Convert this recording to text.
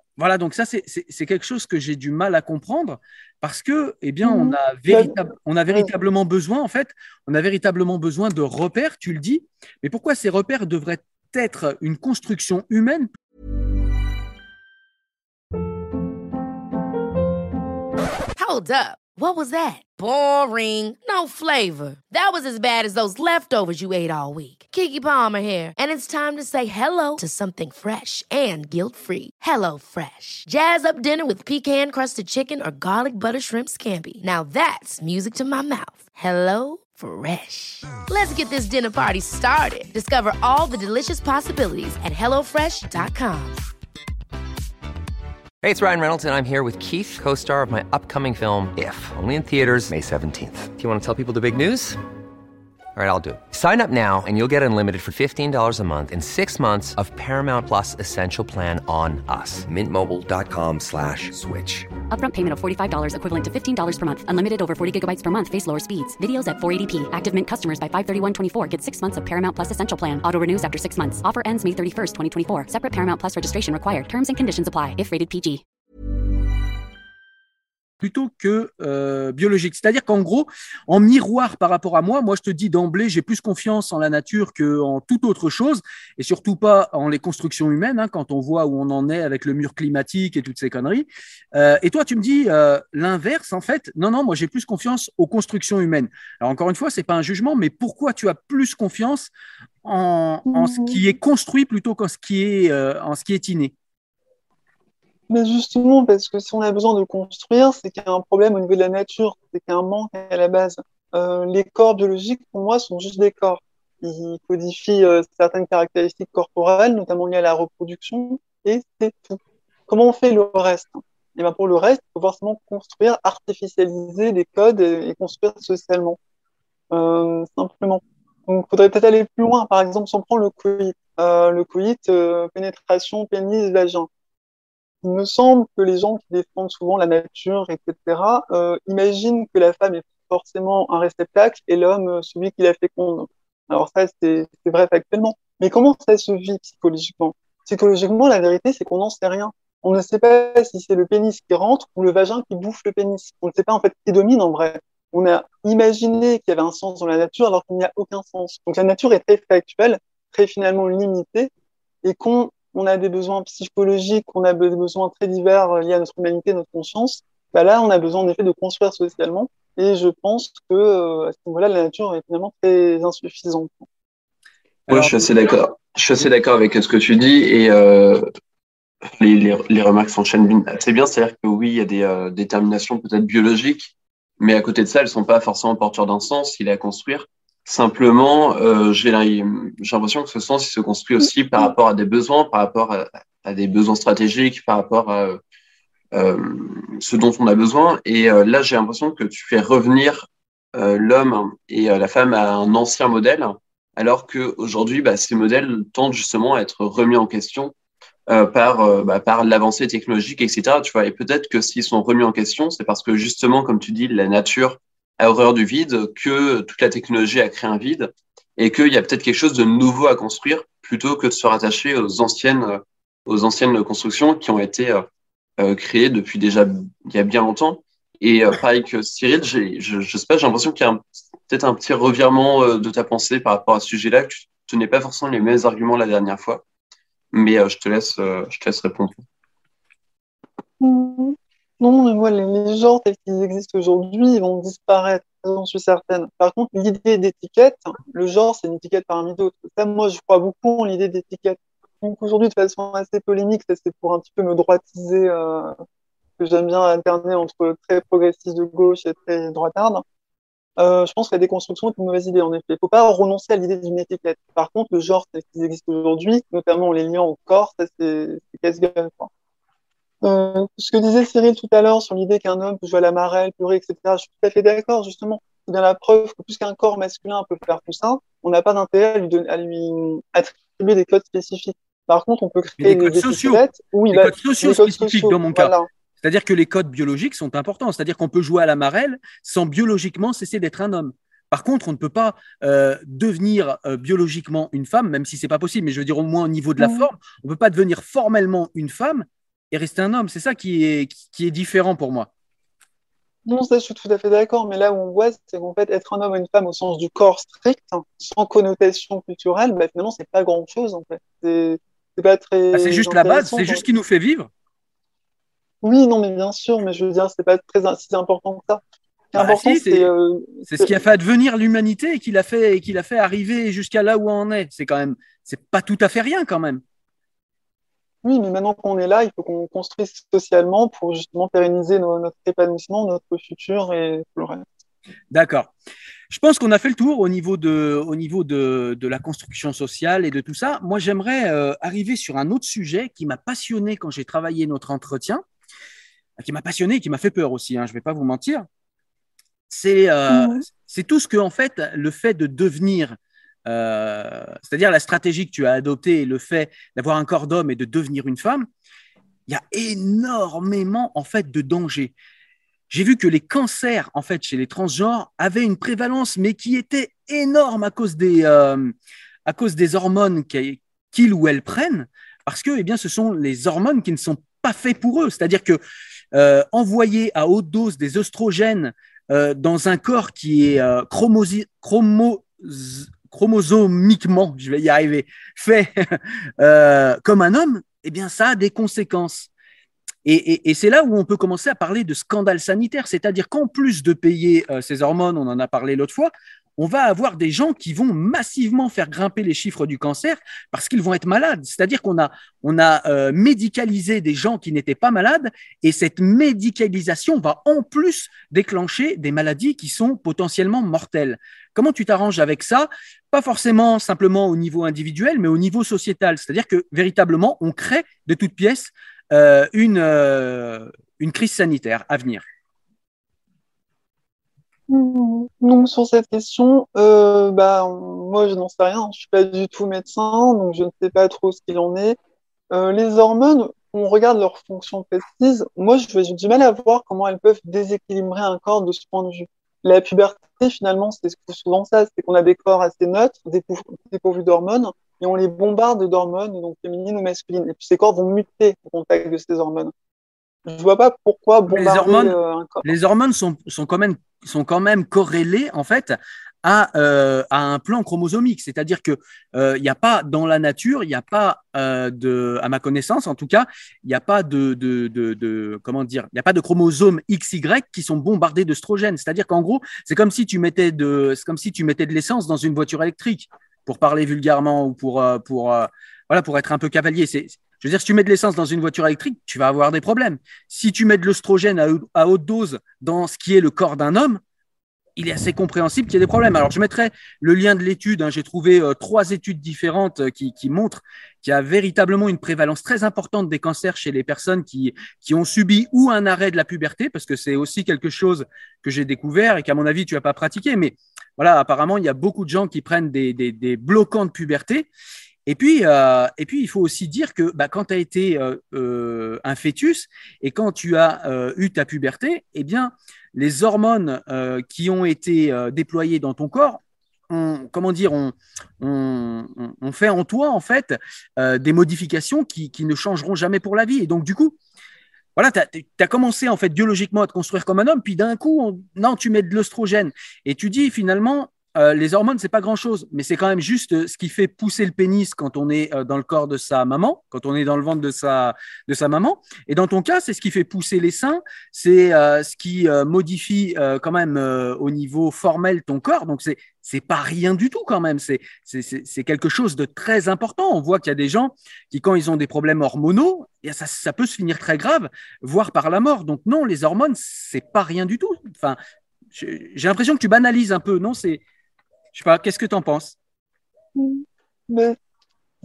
voilà, donc ça c'est quelque chose que j'ai du mal à comprendre parce que eh bien on mhm. a, véritable, on a véritablement besoin en fait, on a véritablement besoin de repères, tu le dis, mais pourquoi ces repères devraient être une construction humaine? Hold up. What was that? Boring. No flavor. That was as bad as those leftovers you ate all week. Kiki Palmer here, and it's time to say hello to something fresh and guilt-free. Hello Fresh. Jazz up dinner with pecan-crusted chicken or garlic butter shrimp scampi. Now that's music to my mouth. Hello Fresh. Let's get this dinner party started. Discover all the delicious possibilities at hellofresh.com. Hey, it's Ryan Reynolds, and I'm here with Keith, co star of my upcoming film, If, only in theaters, May 17th. Do you want to tell people the big news? All right, I'll do it. Sign up now and you'll get unlimited for $15 a month in six months of Paramount Plus Essential Plan on us. Mintmobile.com slash switch. Upfront payment of $45 equivalent to $15 per month. Unlimited over 40 gigabytes per month. Face lower speeds. Videos at 480p. Active Mint customers by 531.24 get six months of Paramount Plus Essential Plan. Auto renews after six months. Offer ends May 31st, 2024. Separate Paramount Plus registration required. Terms and conditions apply if rated PG. Plutôt que euh, biologique. C'est-à-dire qu'en gros, en miroir par rapport à moi, moi je te dis d'emblée, j'ai plus confiance en la nature qu'en toute autre chose, et surtout pas en les constructions humaines, hein, quand on voit où on en est avec le mur climatique et toutes ces conneries. Euh, et toi, tu me dis euh, l'inverse, en fait. Non, non, moi j'ai plus confiance aux constructions humaines. Alors encore une fois, c'est pas un jugement, mais pourquoi tu as plus confiance en, en ce qui est construit plutôt qu'en ce qui est en ce qui est inné? Mais justement, parce que si on a besoin de construire, c'est qu'il y a un problème au niveau de la nature, c'est qu'il y a un manque à la base. Euh, les corps biologiques, pour moi, sont juste des corps. il codifie euh, certaines caractéristiques corporelles, notamment liées à la reproduction, et c'est tout. Comment on fait le reste? Et ben pour le reste, il faut forcément construire, artificialiser des codes et, construire socialement, euh, simplement. Donc, il faudrait peut-être aller plus loin. Par exemple, si on prend le coït, le coït, pénétration, pénis, vagin. Il me semble que les gens qui défendent souvent la nature, etc., euh, imaginent que la femme est forcément un réceptacle et l'homme euh, celui qui la féconde. Alors ça, c'est vrai factuellement. Mais comment ça se vit psychologiquement? Psychologiquement, la vérité, c'est qu'on n'en sait rien. On ne sait pas si c'est le pénis qui rentre ou le vagin qui bouffe le pénis. On ne sait pas en fait qui domine en vrai. On a imaginé qu'il y avait un sens dans la nature alors qu'il n'y a aucun sens. Donc la nature est très factuelle, très finalement limitée, et qu'on on a des besoins psychologiques, on a des besoins très divers liés à notre humanité, notre conscience, bah là, on a besoin en effet de construire socialement. Et je pense que euh, à ce niveau-là, la nature est finalement très insuffisante. Moi, je suis assez d'accord. Je suis assez d'accord avec ce que tu dis et euh, les, les, les, remarques s'enchaînent assez bien. C'est-à-dire que oui, il y a des euh, déterminations peut-être biologiques, mais à côté de ça, elles sont pas forcément porteurs d'un sens. Il est à construire. Simplement, euh, j'ai l'impression que ce sens il se construit aussi par rapport à des besoins, par rapport à, à des besoins stratégiques, par rapport à euh, ce dont on a besoin. Et euh, là, j'ai l'impression que tu fais revenir euh, l'homme et la femme à un ancien modèle, alors qu'aujourd'hui, bah, ces modèles tendent justement à être remis en question euh, par, euh, bah, par l'avancée technologique, etc. Tu vois, et peut-être que s'ils sont remis en question, c'est parce que justement, comme tu dis, la nature horreur du vide, que toute la technologie a créé un vide, et qu'il y a peut-être quelque chose de nouveau à construire plutôt que de se rattacher aux anciennes, aux anciennes constructions qui ont été euh, créées depuis déjà il y a bien longtemps. Et euh, pareil que Cyril, je, je sais pas, j'ai l'impression qu'il y a peut-être un petit revirement de ta pensée par rapport à ce sujet-là, que tu tenais pas forcément les mêmes arguments la dernière fois. Mais euh, je, te laisse, euh, je te laisse répondre. Non, mais moi, les, genres tels qu'ils existent aujourd'hui, vont disparaître, j'en suis certaine. Par contre, l'idée d'étiquette, le genre, c'est une étiquette parmi d'autres. Ça, moi, je crois beaucoup en l'idée d'étiquette. Donc aujourd'hui, de façon assez polémique, ça c'est pour un petit peu me droitiser, euh, que j'aime bien alterner entre très progressiste de gauche et très droitarde. Euh, je pense que la déconstruction est une mauvaise idée, en effet. Il ne faut pas renoncer à l'idée d'une étiquette. Par contre, le genre tel qu'il existe aujourd'hui, notamment les liens au corps, ça c'est casse-gueule. Euh, ce que disait Cyril tout à l'heure sur l'idée qu'un homme peut jouer à la marelle, pleurer, etc., je suis tout à fait d'accord, justement. C'est bien la preuve que plus qu'un corps masculin peut faire tout ça, on n'a pas d'intérêt à lui, à lui attribuer des codes spécifiques. Par contre, on peut créer des, codes sociaux. Oui, des codes sociaux spécifiques dans mon cas. C'est-à-dire que les codes biologiques sont importants. C'est-à-dire qu'on peut jouer à la marelle sans biologiquement cesser d'être un homme. Par contre, on ne peut pas euh, devenir euh, biologiquement une femme, même si c'est pas possible, mais je veux dire au moins au niveau de la mmh. forme, on ne peut pas devenir formellement une femme et rester un homme. C'est ça qui est, qui est différent pour moi. Non, ça, je suis tout à fait d'accord, mais là où on voit, c'est qu'en fait, être un homme ou une femme au sens du corps strict, sans connotation culturelle, bah, finalement, c'est pas grand-chose, en fait. C'est pas très. Ah, c'est juste la base, c'est juste ce qui nous fait vivre. Oui, non, mais bien sûr, mais je veux dire, c'est pas très si important que ça. Bah, euh, c'est ce qui a fait advenir l'humanité et qui l'a fait, et fait arriver jusqu'à là où on est. C'est quand même, c'est pas tout à fait rien quand même. Oui, mais maintenant qu'on est là, il faut qu'on construise socialement pour justement pérenniser notre épanouissement, notre futur et tout le reste. D'accord. Je pense qu'on a fait le tour au niveau de, au niveau de, de la construction sociale et de tout ça. Moi, j'aimerais euh, arriver sur un autre sujet qui m'a passionné quand j'ai travaillé notre entretien qui m'a passionné, qui m'a fait peur aussi, hein, je ne vais pas vous mentir. C'est euh, c'est tout ce que, en fait, le fait de devenir, euh, c'est-à-dire la stratégie que tu as adoptée, le fait d'avoir un corps d'homme et de devenir une femme, il y a énormément, en fait, de dangers. J'ai vu que les cancers, en fait, chez les transgenres, avaient une prévalence, mais qui était énorme à cause des, euh, à cause des hormones qu'ils ou elles prennent, parce que, eh bien, ce sont les hormones qui ne sont pas faites pour eux. C'est-à-dire que euh, envoyer à haute dose des oestrogènes dans un corps qui est euh, chromosomiquement, je vais y arriver, fait comme un homme, eh bien, ça a des conséquences. Et, c'est là où on peut commencer à parler de scandale sanitaire, c'est-à-dire qu'en plus de payer ces hormones, on en a parlé l'autre fois, on va avoir des gens qui vont massivement faire grimper les chiffres du cancer parce qu'ils vont être malades. C'est-à-dire qu'on a, on a euh, médicalisé des gens qui n'étaient pas malades et cette médicalisation va en plus déclencher des maladies qui sont potentiellement mortelles. comment tu t'arranges avec ça? Pas forcément simplement au niveau individuel, mais au niveau sociétal. C'est-à-dire que véritablement, on crée de toutes pièces euh, une, euh, une crise sanitaire à venir. Non, sur cette question, euh, bah, moi je n'en sais rien. Je suis pas du tout médecin, donc je ne sais pas trop ce qu'il en est. les hormones, on regarde leur fonction précise. Moi, j'ai du mal à voir comment elles peuvent déséquilibrer un corps de ce point de vue. La puberté, finalement, c'est souvent ça, c'est qu'on a des corps assez neutres, dépourvus d'hormones, et on les bombarde d'hormones, donc féminines ou masculines. Et puis ces corps vont muter au contact de ces hormones. Je vois pas pourquoi bombarder les hormones, euh, un corps. Les hormones sont, sont, quand même, sont quand même corrélées, en fait, à, euh, à un plan chromosomique. C'est-à-dire qu'il euh, n'y a pas dans la nature, il n'y a pas euh, de, à ma connaissance en tout cas, il n'y a pas de, de, de, de comment dire, il n'y a pas de chromosomes XY qui sont bombardés d'œstrogènes. C'est-à-dire qu'en gros, c'est comme si tu mettais de, c'est comme si tu mettais de l'essence dans une voiture électrique, pour parler vulgairement ou pour, pour, voilà, pour être un peu cavalier. C'est, je veux dire, si tu mets de l'essence dans une voiture électrique, tu vas avoir des problèmes. Si tu mets de l'œstrogène à, haute dose dans ce qui est le corps d'un homme, il est assez compréhensible qu'il y ait des problèmes. Alors, je mettrai le lien de l'étude. Hein. J'ai trouvé euh, trois études différentes euh, qui, montrent qu'il y a véritablement une prévalence très importante des cancers chez les personnes qui, qui ont subi ou un arrêt de la puberté, parce que c'est aussi quelque chose que j'ai découvert et qu'à mon avis, tu n'as pas pratiqué. Mais voilà, apparemment, il y a beaucoup de gens qui prennent des, des, des bloquants de puberté. Et puis, euh, et puis, il faut aussi dire que bah, quand tu as été euh, euh, un fœtus et quand tu as eu ta puberté, eh bien, les hormones qui ont été déployées dans ton corps, on, comment dire, on, fait en toi en fait des modifications qui, ne changeront jamais pour la vie. Et donc, du coup, voilà, tu as, as, commencé en fait biologiquement à te construire comme un homme, puis d'un coup, on, non, tu mets de l'oestrogène et tu dis finalement, euh, les hormones, c'est pas grand-chose, mais c'est quand même juste euh, ce qui fait pousser le pénis quand on est euh, dans le corps de sa maman, quand on est dans le ventre de sa, de sa maman. Et dans ton cas, c'est ce qui fait pousser les seins, c'est ce qui modifie quand même au niveau formel ton corps. Donc, c'est c'est pas rien du tout quand même. C'est c'est quelque chose de très important. On voit qu'il y a des gens qui, quand ils ont des problèmes hormonaux, et ça, ça peut se finir très grave, voire par la mort. Donc non, les hormones, c'est pas rien du tout. Enfin, j'ai l'impression que tu banalises un peu. Non, c'est je sais pas, qu'est-ce que tu en penses? Mais,